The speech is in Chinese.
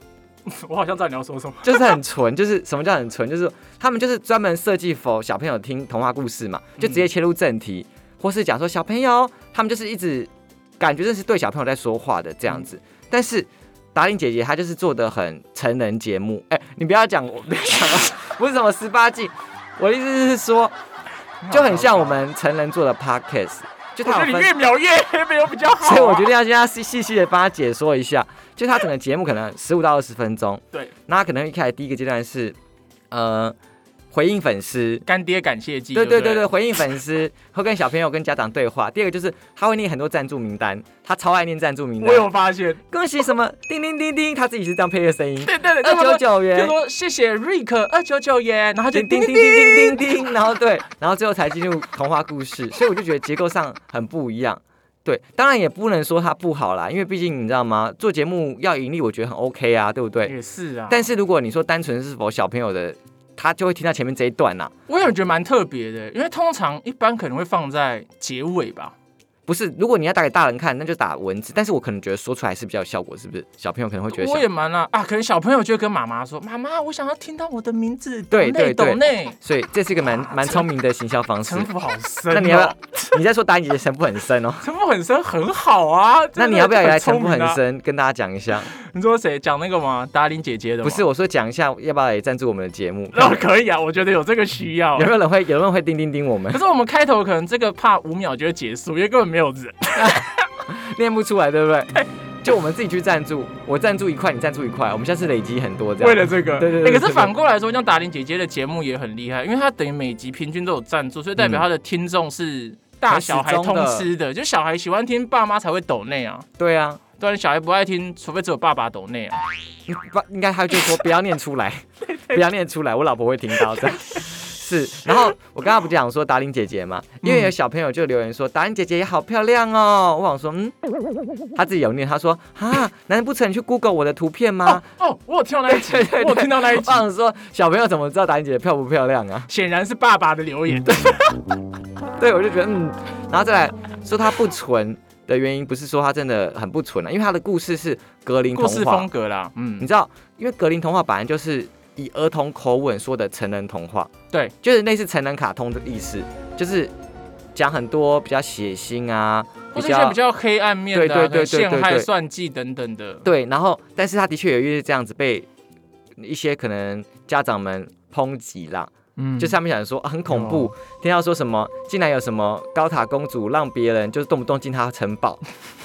我好像知道你要说什么。就是很纯，就是什么叫很纯？就是他们就是专门设计 for 小朋友听童话故事嘛，就直接切入正题，或是讲说小朋友，他们就是一直感觉这是对小朋友在说话的这样子。但是达令姐姐她就是做的很成人节目，哎、你不要讲我，不要讲了，不是什么十八禁，我的意思是说，就很像我。们成人做的 podcast，就 我觉它有得你分，越描越黑没有比较好啊、所以我决定要先细细细的帮他解说一下，就它整个节目可能十五到二十分钟，对那它可能一开始第一个阶段是，呃，回应粉丝。干爹感谢祭就对了。对对对，回应粉丝会跟小朋友跟家长对话。第二个就是他会念很多赞助名单，他超爱念赞助名单我。有发现。恭喜什么叮叮叮叮，他自己是这样配乐声音。对对对，二他们九说九元就，说谢谢 Rick 二九九元，然后就叮叮叮叮叮叮叮，然后对，然后最后才进入童话故事，所以我就觉得结构上很不一样。对，当然也不能说它不好啦，因为毕竟你知道吗？做节目要盈利，我觉得很 OK 啊，对不对？也是啊。但是如果你说单纯是否小朋友的，他就会听到前面这一段啦、我有觉得蛮特别的，因为通常一般可能会放在结尾吧。不是，如果你要打给大人看，那就打文字，但是我可能觉得说出来是比较有效果，是不是？小朋友可能会觉得想我也蛮啊啊，可能小朋友就会跟妈妈说：“妈妈，我想要听到我的名字。对懂内对对懂内，所以这是一个 蛮蛮聪明的行销方式城。府好深、哦。那你要不要？你在说打你的神不很深哦？城府很深很好啊。那你要不要也来城城不很？深跟大家讲一下？啊你说谁讲那个吗？达玲姐姐的吗不是，，我说讲一下，要不要也赞助我们的节目？那可以啊，我觉得有这个需要 有。没有人会有没有人会叮叮叮我们 可？是我们开头可能这个怕五秒就会结束，因为根本没有人。念不出来，对不对？就我们自己去赞助，我赞助一块，你赞助一块，我们下次累积很多这为样。了这个，对对对欸这可个是反过来说，像达玲姐姐的节目也很厉害，因为她等于每集平均都有赞助，所以代嗯表她的听众是大小孩通吃的，就小孩喜欢听，爸妈才会抖内啊。对啊，对啊，小孩不爱听，除非只有爸爸抖内啊。你不应该他就说不要念出来，不要念出来，我老婆会听到这样。是，然后我刚刚不讲说达玲姐姐嘛，因为有小朋友就留言说达玲姐姐也好漂亮哦，我想说嗯，她自己有念，她说啊，难不成你去 Google 我的图片吗？哦，我有听到那一集，啊 对对对我有听到那一我集，想说小朋友怎么知道达玲姐姐漂不漂亮啊？显然是爸爸的留言。嗯对，我就觉得嗯，然后再来说它不纯的原因，不是说它真的很不纯啊，因为它的故事是格林童故事话风，格啦，嗯你，知道，因为格林童话本来就是以儿童口吻说的成人童话，对，就是类似成人卡通的意思，就是讲很多比较血腥啊，或是一些比较黑暗面的、啊，对对对对可能陷对害、对对算计等等的。对，然后但是它的确有因为这样子被一些可能家长们抨击啦，嗯就是他们想说、啊很恐怖，听到说什么竟然有什么高塔公主让别人就是动不动进她城 堡，